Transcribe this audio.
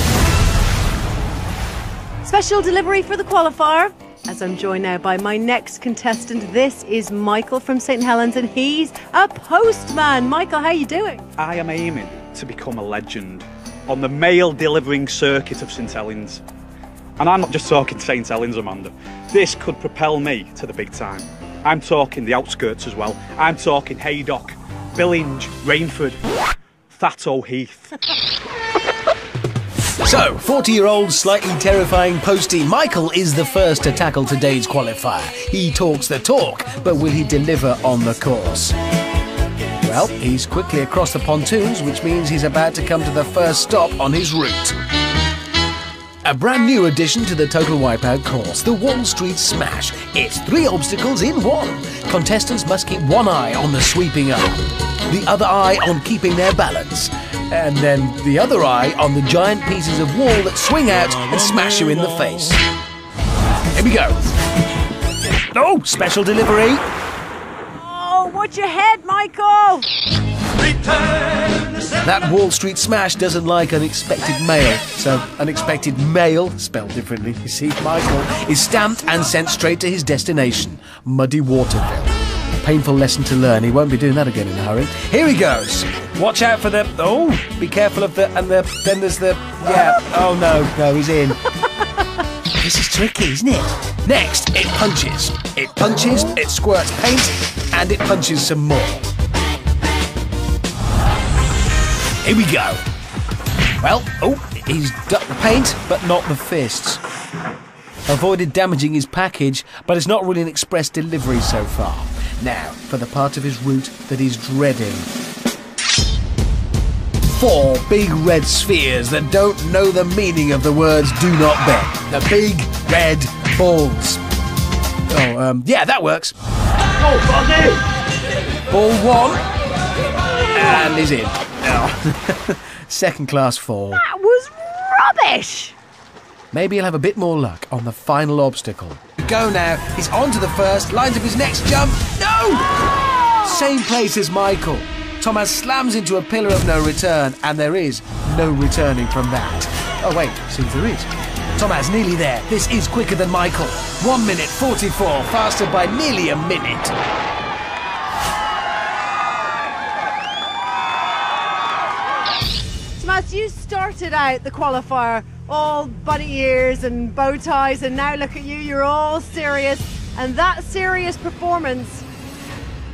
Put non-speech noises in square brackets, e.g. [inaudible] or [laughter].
Special delivery for the qualifier. As I'm joined now by my next contestant, this is Michael from St Helens, and he's a postman. Michael, how are you doing? I am aiming to become a legend on the mail delivering circuit of St Helens. And I'm not just talking St Helens, Amanda. This could propel me to the big time. I'm talking the outskirts as well. I'm talking Haydock, Billinge, Rainford, Thatto Heath. [laughs] So, 40 year old, slightly terrifying postie Michael is the first to tackle today's qualifier. He talks the talk, but will he deliver on the course? Well, he's quickly across the pontoons, which means he's about to come to the first stop on his route. A brand new addition to the Total Wipeout course, the Wall Street Smash. It's three obstacles in one. Contestants must keep one eye on the sweeping arm, the other eye on keeping their balance, and then the other eye on the giant pieces of wall that swing out and smash you in the face. Here we go. Oh, special delivery. Oh, watch your head, Michael! That Wall Street smash doesn't like unexpected mail, so unexpected mail, spelled differently, you see, Michael, is stamped and sent straight to his destination, Muddy Waterville. A painful lesson to learn. He won't be doing that again in a hurry. Here he goes. Watch out for the. Oh, be careful of the. And the. Then there's the. Yeah. Oh no, no, he's in. [laughs] This is tricky, isn't it? Next, it punches. It punches, it squirts paint, and it punches some more. Here we go. Well, oh, he's ducked the paint, but not the fists. Avoided damaging his package, but it's not really an express delivery so far. Now, for the part of his route that he's dreading. Four big red spheres that don't know the meaning of the words do not bend. The big red balls. Oh, um, yeah, that works. Oh! Ball one. And he's in. Oh. [laughs] Second class fall. That was rubbish! Maybe he'll have a bit more luck on the final obstacle. Go now. He's on to the first. Lines up his next jump. No! Same place as Michael. Thomas slams into a pillar of no return, and there is no returning from that. Oh, wait, seems there is. Thomas nearly there. This is quicker than Michael. 1 minute 44, faster by nearly a minute. You started out the qualifier all bunny ears and bow ties, and now look at you, you're all serious. And that serious performance